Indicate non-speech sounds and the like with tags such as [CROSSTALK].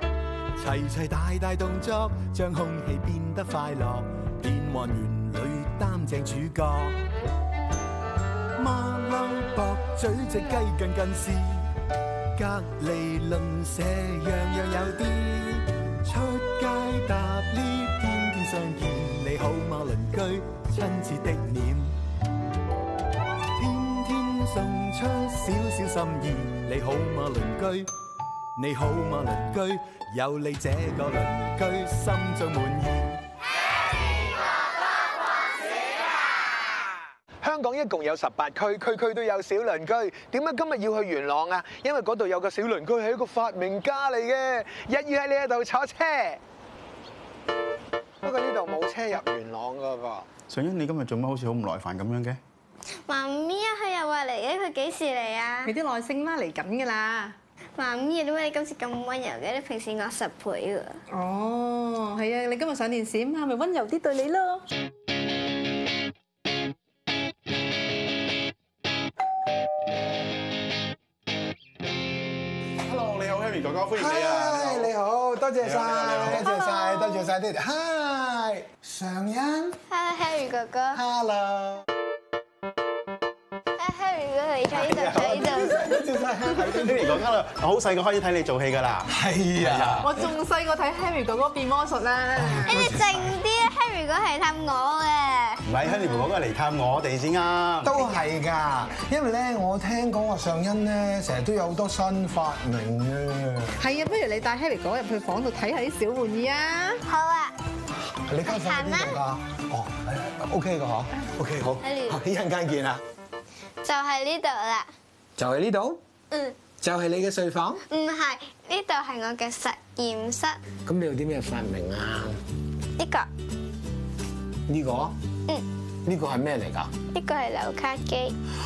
齊齊大大動作，將空氣變得快樂，變幻園裏擔正主角。馬騮駁嘴隻雞近近視，隔離鄰舍樣樣有啲。出街搭 lift，天天相見，你好嗎鄰居？親切的臉。送出少少心意，你好嗎鄰居？你好嗎鄰居？有你這個鄰居，心中滿意。香港一共有十八區，區區都有小鄰居。點解今日要去元朗啊？因為嗰度有個小鄰居係一個發明家嚟嘅，日日喺呢一度坐車。不過呢度冇車入元朗㗎噃。常欣，你今日做乜好似好唔耐煩咁樣嘅？媽咪啊，佢又話嚟嘅，佢幾時嚟啊俾？啲耐性啦，嚟緊噶啦。媽咪啊，點解你今次咁温柔嘅？你平時我十倍喎。哦，係啊，你今日上電視啊嘛，咪温柔啲對你咯。 Hello，你好，Harry 哥哥，歡迎你啊！嗨，你好，多謝你好晒，你好多謝晒，多謝晒爹哋。嗨，常欣 Hello，Harry 哥哥。 ，hello。 Harry 哥哥，你坐呢度，坐呢度。多謝晒。 Harry 哥哥啦，我好細個開始睇你做戲㗎啦。係啊，我仲細個睇 Harry 哥哥變魔術啦。你哋靜啲啊，Harry 哥係氹我嘅。唔係 Harry 哥哥嚟探我哋先都啱。係㗎，因為咧，我聽講話常欣咧，成日都有好多新發明嘅。係啊，不如你帶 Harry 哥哥入去房度睇下啲小玩意啊。好啊，你間房喺邊度㗎？哦係，OK 㗎嗬，OK 好喺 [LAUGHS] 呢，一陣間見啊啦。就係呢度啦。就係呢度，嗯，就係你嘅睡房。唔係，呢度係我嘅實驗室。咁你有啲咩發明啊？呢個，呢個？啊嗯，呢個係咩嚟㗎？呢個係扭卡機。